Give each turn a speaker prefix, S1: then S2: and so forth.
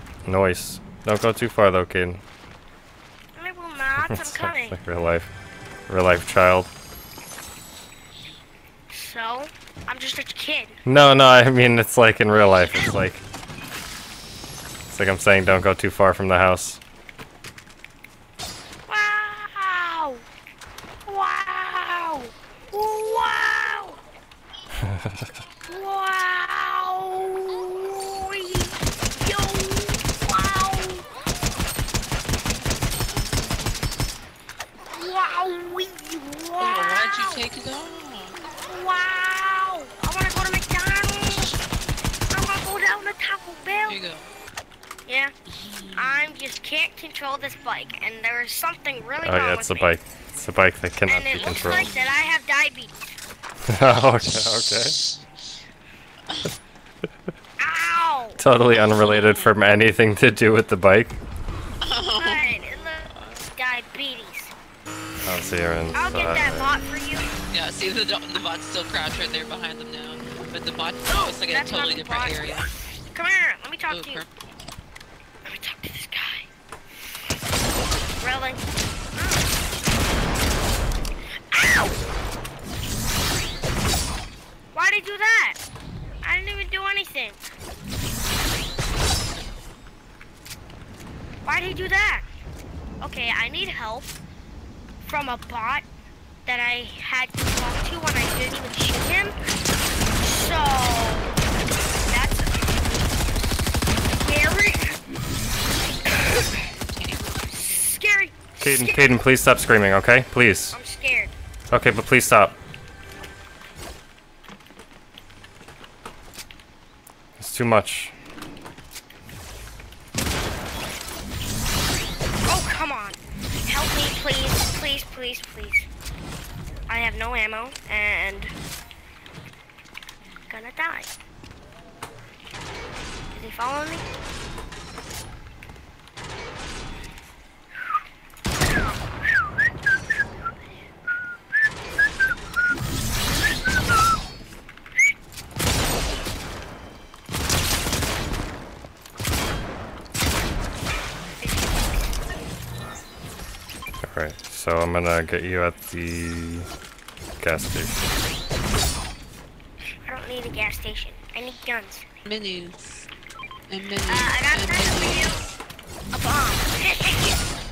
S1: Noise. Don't go too far though, Caden.
S2: I will not. I'm coming.
S1: like real life. Real life child.
S2: So, I'm just a kid.
S1: No, no, I mean it's like in real life. It's like It's like I'm saying don't go too far from the house.
S2: Wow! Wow! Wow! wow! Yo! Wow! Wow! Wow!
S3: Why'd you take it off?
S2: Wow! I wanna go to McDonald's. I wanna go down to Taco Bell.
S3: Here you go.
S2: Yeah. I just can't control this bike, and there is something really
S1: Oh
S2: wrong
S1: yeah,
S2: with
S1: it's a
S2: me.
S1: bike. It's a bike that cannot
S2: And
S1: be
S2: it looks
S1: controlled.
S2: like that I have diabetes.
S1: Oh, okay, okay.
S2: Ow!
S1: Totally unrelated from anything to do with the bike.
S2: But it looks diabetes.
S1: I'll see her in
S2: I'll get that bot for you.
S3: Yeah, see the the bot's still crouched right there behind them now. But the bot
S2: Oh,
S3: it's like in a totally
S2: the
S3: different
S2: bot.
S3: area.
S2: Come here, let me talk
S3: Oh,
S2: to you. Let me talk to this guy. Really? Ow! Why'd he do that? I didn't even do anything. Why'd he do that? Okay, I need help from a bot that I had to talk to when I didn't even shoot him. So that's scary. scary.
S1: Caden, Caden, please stop screaming, okay? Please.
S2: I'm scared.
S1: Okay, but please stop. It's too much.
S2: I have no ammo and gonna die. Is he following me?
S1: Alright, so I'm gonna get you at the gas station.
S2: I don't need a gas station. I need guns.
S3: Minis. And minis.
S2: Uh, I got
S3: and minis.
S2: A bomb.